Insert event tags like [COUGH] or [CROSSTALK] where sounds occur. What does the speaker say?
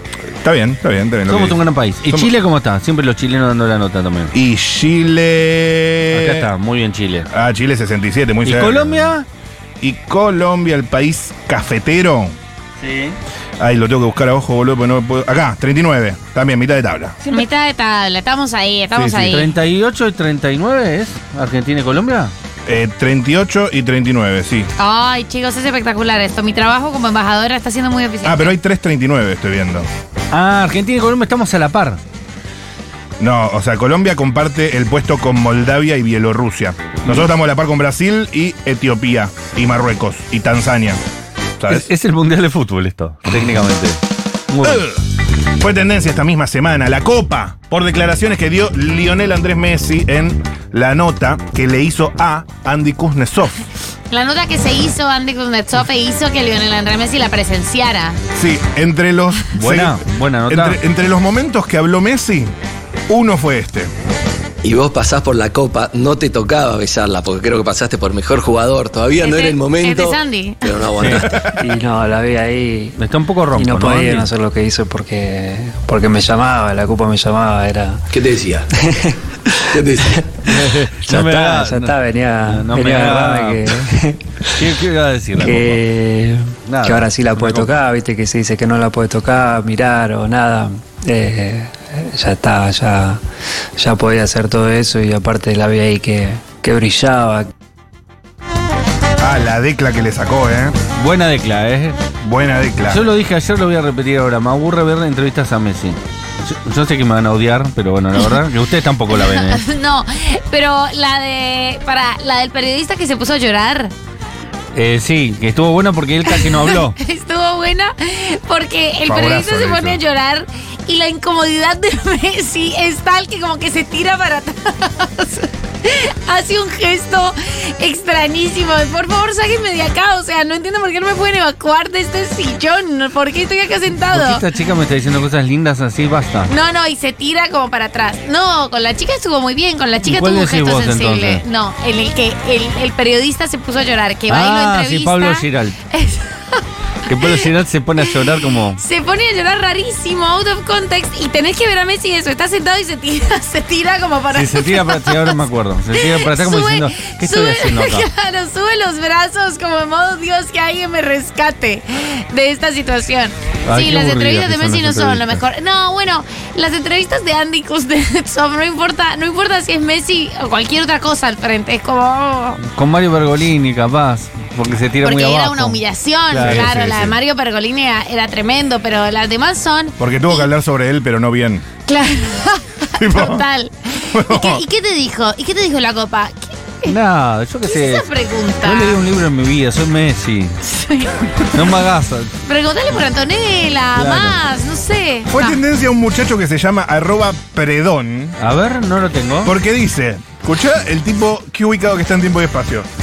Está bien, está bien, está bien. lo Somos que un dices. gran país. ¿Y Somos- Chile cómo está? Siempre los chilenos dando la nota también. Y Chile. Acá está, muy bien Chile. Ah, Chile 67, Eh, muy ¿Y cerca. Colombia? Y Colombia, el país cafetero. Sí. Ay, lo tengo que buscar a ojo, boludo, porque no puedo. Acá, 39. También, mitad de tabla. Mitad de tabla, estamos ahí, estamos Sí, sí, ahí. 38 y 39 es Argentina y Colombia. Eh, 38 y 39, sí. Ay, chicos, es espectacular esto. Mi trabajo como embajadora está siendo muy eficiente. Ah, pero hay 3.39, estoy viendo. Ah, Argentina y Colombia estamos a la par. No, o sea, Colombia comparte el puesto con Moldavia y Bielorrusia. Nosotros estamos a la par con Brasil y Etiopía, y Marruecos, y Tanzania. ¿Sabes? Es, es el mundial de fútbol esto, técnicamente. Muy bueno. Ugh. Eh. Fue tendencia esta misma semana la Copa por declaraciones que dio Lionel Andrés Messi en la nota que le hizo a Andy Kuznetsov. La nota que se hizo Andy Kuznetsov hizo que Lionel Andrés Messi la presenciara. Sí, entre los Buena, sí, buena nota. Entre, entre los momentos que habló Messi, uno fue este. Y vos pasás por la copa, no te tocaba besarla, porque creo que pasaste por mejor jugador. Todavía no Este- era el este momento. es Andy. Pero no aguantaste. Y no, la vi ahí. Está un poco ronco. y no podía Andy? no hacer lo que hizo porque, porque me llamaba, la copa me llamaba, era. ¿Qué te [LAUGHS] decía? ¿Qué te [LAUGHS] decía? Ya me está, haga- ya está, venía, no me venía a haga- agarrarme ¿Qué, qué iba a decir? que, [LAUGHS] la Eh, que, Nada, que ahora sí la una puede copa. tocar, viste que se dice que no la puede tocar, mirar o nada. Eh, ya está, ya, ya podía hacer todo eso y aparte la vi ahí que, que brillaba. Ah, la decla que le sacó, ¿eh? copa? Buena decla, ¿eh? Buena decla. Yo lo dije ayer, lo voy a repetir ahora. Me aburre ver entrevistas a Messi. Yo, yo sé que me van a odiar, pero bueno, la verdad que ustedes tampoco la ven, ¿eh? [LAUGHS] no, pero la de. Para, la del periodista que se puso a llorar. Eh, sí, que estuvo buena porque él casi [LAUGHS] no habló. Estuvo buena porque el Favorazo periodista le se pone a hizo. llorar y la incomodidad de Messi es tal que como que se tira para atrás. [LAUGHS] hace un gesto extrañísimo. de, Por favor, sáquenme de acá. O sea, no entiendo por qué no me pueden evacuar de este sillón. ¿Por qué estoy acá ¿Por qué sentado? esta chica me está diciendo cosas lindas así? Basta. No, no, y se tira como para atrás. No, con la chica estuvo muy bien, con la chica ¿Y cuál tuvo un decís gesto vos, sensible. entonces? No, en el que el, el periodista se puso a llorar, que va y lo ah, entrevista. sí, Pablo Giral. [LAUGHS] Que Pablo Giral se pone a llorar como. se pone a llorar rarísimo, out of context, y tenés que ver a Messi eso. Está sentado y se tira, [LAUGHS] se tira como para. Si se tira para atrás, ahora me acuerdo. Se tira para atrás como Sube- diciendo, ¿qué estoy sube- haciendo acá? [LAUGHS] Claro, sube los brazos como en modo Dios que alguien me rescate de esta situación. Ay, sí, qué las aburridas entrevistas de que son Messi no las son lo entrevistas. mejor. No, bueno, las entrevistas de Andy Kuznetsov, no importa, no importa si es Messi o cualquier otra cosa al frente, es como oh, Con Mario Bergolini, capaz. Porque se tira porque muy era abajo. una humillación, claro, Claro, sí, la de sí. Mario Pergolini era, era tremendo, pero las demás son Porque tuvo que hablar sobre él, pero no bien. claro. [LAUGHS] Tipo- Total. ¿Y, qué, y qué te dijo? ¿Y qué te dijo la copa? ¿Qué, No, yo qué qué sé. es esa pregunta? No leí un libro en mi vida, soy Messi. No me hagas. Preguntale por Antonella, Claro. más, no sé. Fue Ah, tendencia a un muchacho que se llama arroba predón. A ver, no lo tengo. Porque dice, escuchá el tipo que ubicado que está en tiempo y espacio.